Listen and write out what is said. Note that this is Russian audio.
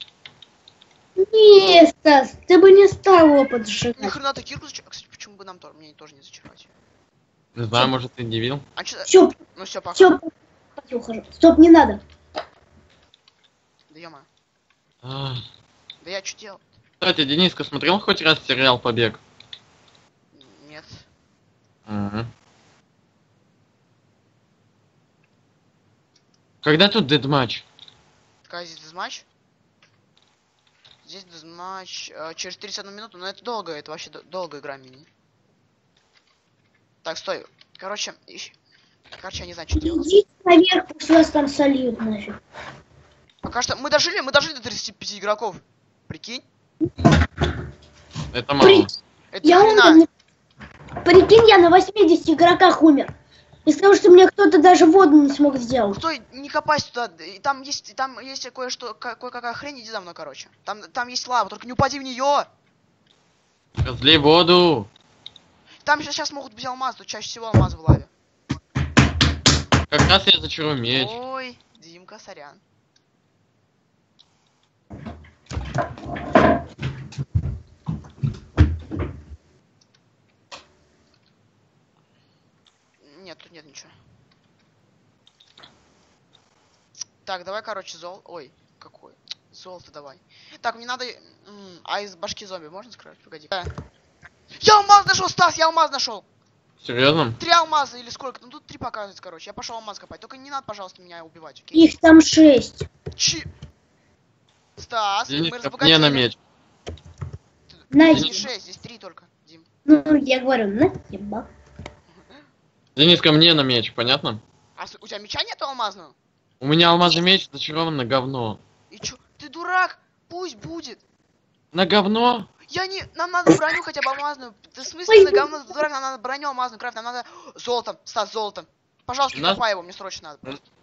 Не, Стас, ты бы не стал опыт сжигать. Нахрена ты кирку зачаровал? Кстати, почему бы нам тоже, мне тоже не зачаровать? Не знаю, может ты дебил? А чё... Все, Ну все, пока. все, ухожу. Стоп, не надо. Да ё Ах. Да я что делал? Кстати, Дениска смотрел хоть раз сериал «Побег»? Нет. Ага. Когда тут дедматч? Какая здесь дезматч? Здесь дезматч э, через 31 минуту, но это долго, это вообще до- долгая игра мини. Так, стой. Короче, ищ- Короче, я не знаю, что делать. Идите наверх, пусть вас там сольют нафиг. Пока что мы дожили, мы дожили до 35 игроков. Прикинь? Это мало. При- Это Я хрена. умер. на- Прикинь, я на 80 игроках умер. Из того, что мне кто-то даже воду не смог сделать. Стой, не копайся туда. и Там есть, там есть кое-что, ка- кое-какая хрень, иди за мной, короче. Там, там есть лава, только не упади в нее. Разлей воду. Там сейчас могут быть алмазы, тут чаще всего алмазы в лаве. Как раз я зачарую меч. Ой, Димка, сорян. Нет, тут нет ничего. Так, давай, короче, зол... Ой, какой? Золото давай. Так, мне надо... А из башки зомби можно скрыть? Погоди. Да. Я алмаз нашел, Стас, я алмаз нашел! Серьезно? Три алмаза или сколько? Ну тут три показывается, короче. Я пошел алмаз копать. Только не надо, пожалуйста, меня убивать, окей? Их там шесть. Чи... Стас, мы разбогатели. мне на меч. На Здесь не шесть, здесь три только, Дим. Ну, я говорю, на тебе. Дениска, мне на меч, понятно? А у тебя меча нету алмазного? У меня алмазный меч зачарован на говно. И чё? Ты дурак! Пусть будет! На говно? Я не... Нам надо броню хотя бы алмазную. Ты в смысле на говно, ты дурак? Нам надо броню алмазную крафт, нам надо золотом. Стас, золотом. Пожалуйста, не нас- копай его, мне срочно надо.